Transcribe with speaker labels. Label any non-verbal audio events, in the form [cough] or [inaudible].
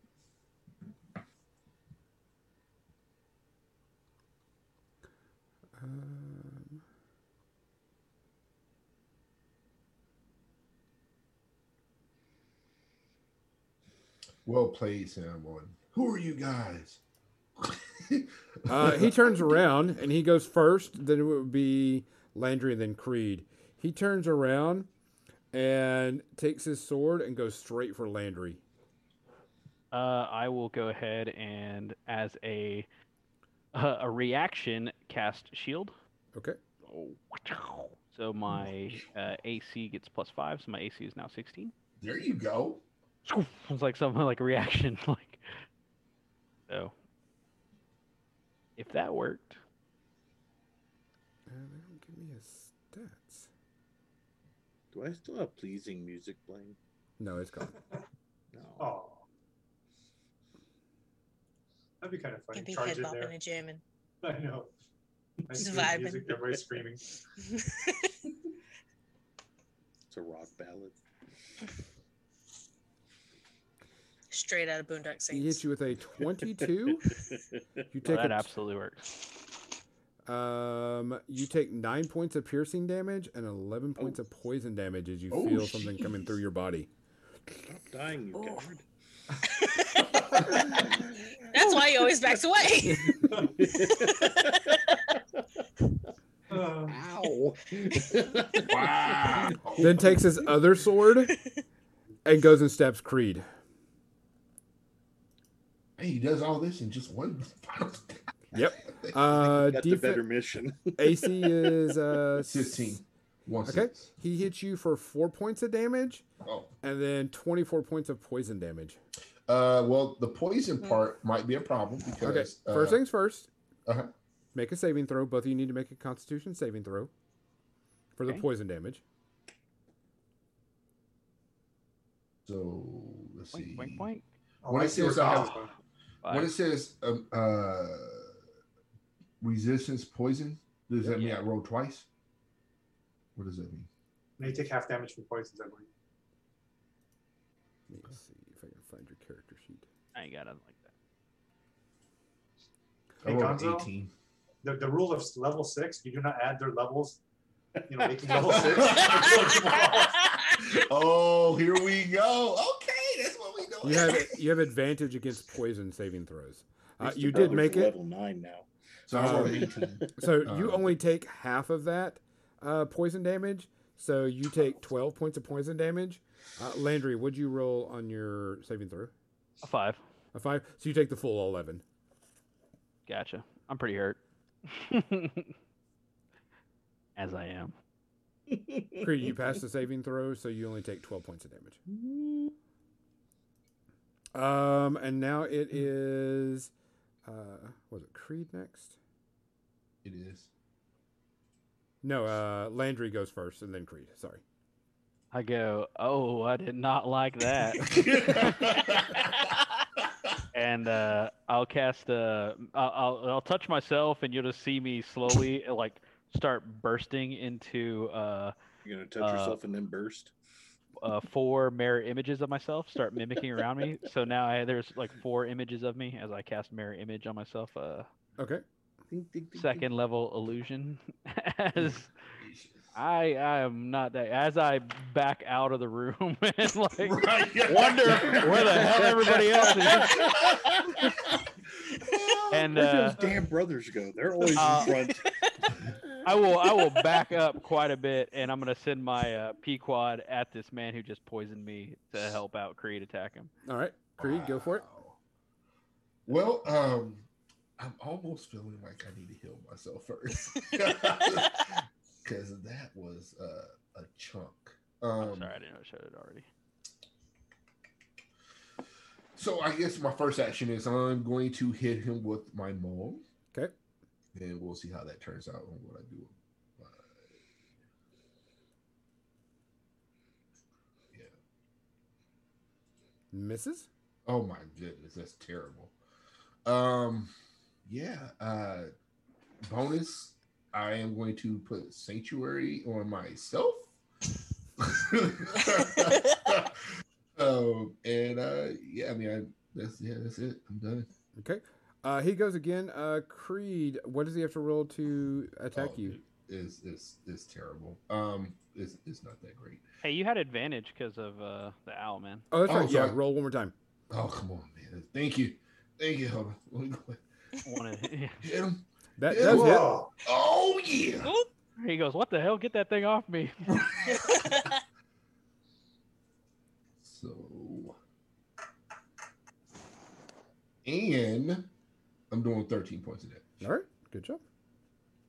Speaker 1: Um,
Speaker 2: Well played, Sam One. Who are you guys? [laughs]
Speaker 1: uh, he turns around and he goes first. Then it would be Landry, then Creed. He turns around and takes his sword and goes straight for Landry.
Speaker 3: Uh, I will go ahead and as a uh, a reaction cast shield.
Speaker 1: Okay.
Speaker 3: So my uh, AC gets plus five, so my AC is now sixteen. [laughs]
Speaker 2: there you go.
Speaker 3: It's like something like a reaction, [laughs] like so. If that worked,
Speaker 1: Uh, they don't give me his stats.
Speaker 4: Do I still have pleasing music playing?
Speaker 1: No,
Speaker 2: [laughs]
Speaker 1: it's gone.
Speaker 4: No.
Speaker 5: Oh. That'd be kind of
Speaker 6: you'd
Speaker 5: funny.
Speaker 6: be
Speaker 5: Charge
Speaker 6: head
Speaker 5: in
Speaker 6: bopping
Speaker 5: there.
Speaker 6: and [laughs] jamming.
Speaker 5: I know. Nice
Speaker 6: Just
Speaker 5: good
Speaker 6: vibing.
Speaker 5: music, everybody
Speaker 6: [laughs]
Speaker 5: screaming.
Speaker 4: It's a rock ballad.
Speaker 6: Straight out of Boondock
Speaker 1: He
Speaker 6: Saints.
Speaker 1: hits you with a 22. You
Speaker 3: well,
Speaker 1: take
Speaker 3: that
Speaker 1: a-
Speaker 3: absolutely works.
Speaker 1: um, you take nine points of piercing damage and 11 points of poison damage as you
Speaker 2: Oh,
Speaker 1: feel something coming through
Speaker 2: jeez.
Speaker 1: your body.
Speaker 4: Stop dying, you
Speaker 6: Oh.
Speaker 4: coward.
Speaker 6: [laughs] That's why he always [laughs] backs away.
Speaker 5: Uh,
Speaker 4: Ow. [laughs] Wow.
Speaker 2: Wow.
Speaker 1: Then takes his
Speaker 2: [laughs]
Speaker 1: other sword and goes and stabs Creed.
Speaker 2: Hey, he does all this in just one final [laughs] step.
Speaker 1: Yep. Uh,
Speaker 4: That's a
Speaker 1: defe-
Speaker 4: better mission.
Speaker 1: AC
Speaker 2: [laughs]
Speaker 1: is uh, s-
Speaker 2: 15. One
Speaker 1: Okay.
Speaker 2: six.
Speaker 1: He hits you for four points of damage
Speaker 2: Oh.
Speaker 1: and then 24 points of poison damage.
Speaker 2: Uh, well, the poison
Speaker 3: Hmm.
Speaker 2: part might be a problem because.
Speaker 1: Okay. First
Speaker 2: uh,
Speaker 1: things first,
Speaker 2: Uh-huh.
Speaker 1: make a saving throw. Both of you need to make a constitution saving throw for the
Speaker 3: Okay.
Speaker 1: poison damage.
Speaker 2: So let's see.
Speaker 3: Boink, boink, boink.
Speaker 5: Oh,
Speaker 2: When
Speaker 5: I
Speaker 2: it
Speaker 5: see where
Speaker 2: says,
Speaker 5: Kyle
Speaker 2: uh,
Speaker 5: is going.
Speaker 2: When
Speaker 3: Five.
Speaker 2: it says um, uh, resistance poison, does that mean
Speaker 3: Yeah.
Speaker 2: I roll twice? What does that mean?
Speaker 5: And you take half damage from poisons, I believe.
Speaker 1: Let me see if I can find your character sheet.
Speaker 3: I ain't got nothing like that.
Speaker 2: I
Speaker 5: Hey,
Speaker 2: rolled an
Speaker 5: Gonzo?
Speaker 2: 18.
Speaker 5: The, the rule of level six, you do not add their levels. You know, [laughs] making level six.
Speaker 6: [laughs]
Speaker 2: Oh, here we go. Okay, that's what we do.
Speaker 1: You have you have advantage against poison saving throws. Uh,
Speaker 4: Mr.
Speaker 1: you did
Speaker 4: Brother's
Speaker 1: make it,
Speaker 4: level nine now.
Speaker 2: [laughs] so I rolled
Speaker 1: Um,
Speaker 2: an 18.
Speaker 1: so
Speaker 2: Uh,
Speaker 1: you only take half of that uh, poison damage. So you take 12 points of poison damage. Uh, Landry, would you roll on your saving throw?
Speaker 3: A five.
Speaker 1: A five. So you take the full eleven.
Speaker 3: Gotcha. I'm pretty hurt. [laughs] As I am.
Speaker 1: Creed, you pass the saving throw, so you only take twelve points of damage. Um, and now
Speaker 2: Hmm.
Speaker 1: it is, uh, was it Creed next?
Speaker 2: It is.
Speaker 1: No, uh, Landry goes first, and then Creed. Sorry.
Speaker 3: I go, oh, I did not like that.
Speaker 2: [laughs]
Speaker 3: [laughs] and uh, I'll cast uh, I'll, I'll I'll touch myself, and you'll just see me slowly [laughs] uh, like start bursting into uh,
Speaker 4: You're gonna
Speaker 3: Uh,
Speaker 4: touch yourself and then burst.
Speaker 3: uh, four mirror images of myself, start mimicking around me. So now I, there's like four images of me as I cast mirror image on myself. Uh,
Speaker 1: Okay.
Speaker 4: Ding, ding, ding,
Speaker 3: second level illusion. [laughs] as I I am not that. As I back out of the room [laughs] and like. Wonder where the hell everybody else
Speaker 4: is.
Speaker 3: And
Speaker 4: Where
Speaker 3: uh,
Speaker 4: those damn brothers go? They're always
Speaker 3: Uh, [laughs]
Speaker 4: in front.
Speaker 3: I will I will back up quite a bit, and I'm gonna send my uh, Pequod at this man who just poisoned me to help out Creed attack him.
Speaker 1: All right. Creed, go for it.
Speaker 2: Wow. Well, um, I'm almost feeling like I need to heal myself first because that was uh, a chunk. Um,
Speaker 3: I'm sorry, I didn't know I showed it already.
Speaker 2: So I guess my first action is I'm going to hit him with my maul.
Speaker 1: Okay.
Speaker 2: And we'll see how that turns out on what I do. Uh, yeah.
Speaker 1: Misses.
Speaker 2: Oh my goodness, that's terrible. Um, yeah. Uh, bonus. I am going to put sanctuary on
Speaker 3: [laughs]
Speaker 2: myself. [laughs] um, and uh, yeah, I mean, I, that's yeah, that's it. I'm done.
Speaker 1: Okay. Uh, he goes again. Uh, Creed, what does he have to roll to attack
Speaker 2: Oh,
Speaker 1: you?
Speaker 2: dude, It's it's it's terrible. Um, it's it's not that great.
Speaker 3: Hey, you had advantage because of uh, the owl, man.
Speaker 1: Oh, that's
Speaker 2: Oh,
Speaker 1: right. Yeah.
Speaker 2: sorry.
Speaker 1: Roll one more time.
Speaker 2: Oh come on, man. Thank you, thank you. Hold on. Let me go
Speaker 3: Wanna- [laughs]
Speaker 2: hit him.
Speaker 1: That
Speaker 2: Yeah.
Speaker 1: does hit.
Speaker 5: Whoa.
Speaker 2: Oh yeah.
Speaker 3: he goes, "What the hell? Get that thing off me!" [laughs]
Speaker 2: So, and I'm doing 13 points of damage.
Speaker 1: All right. Good job.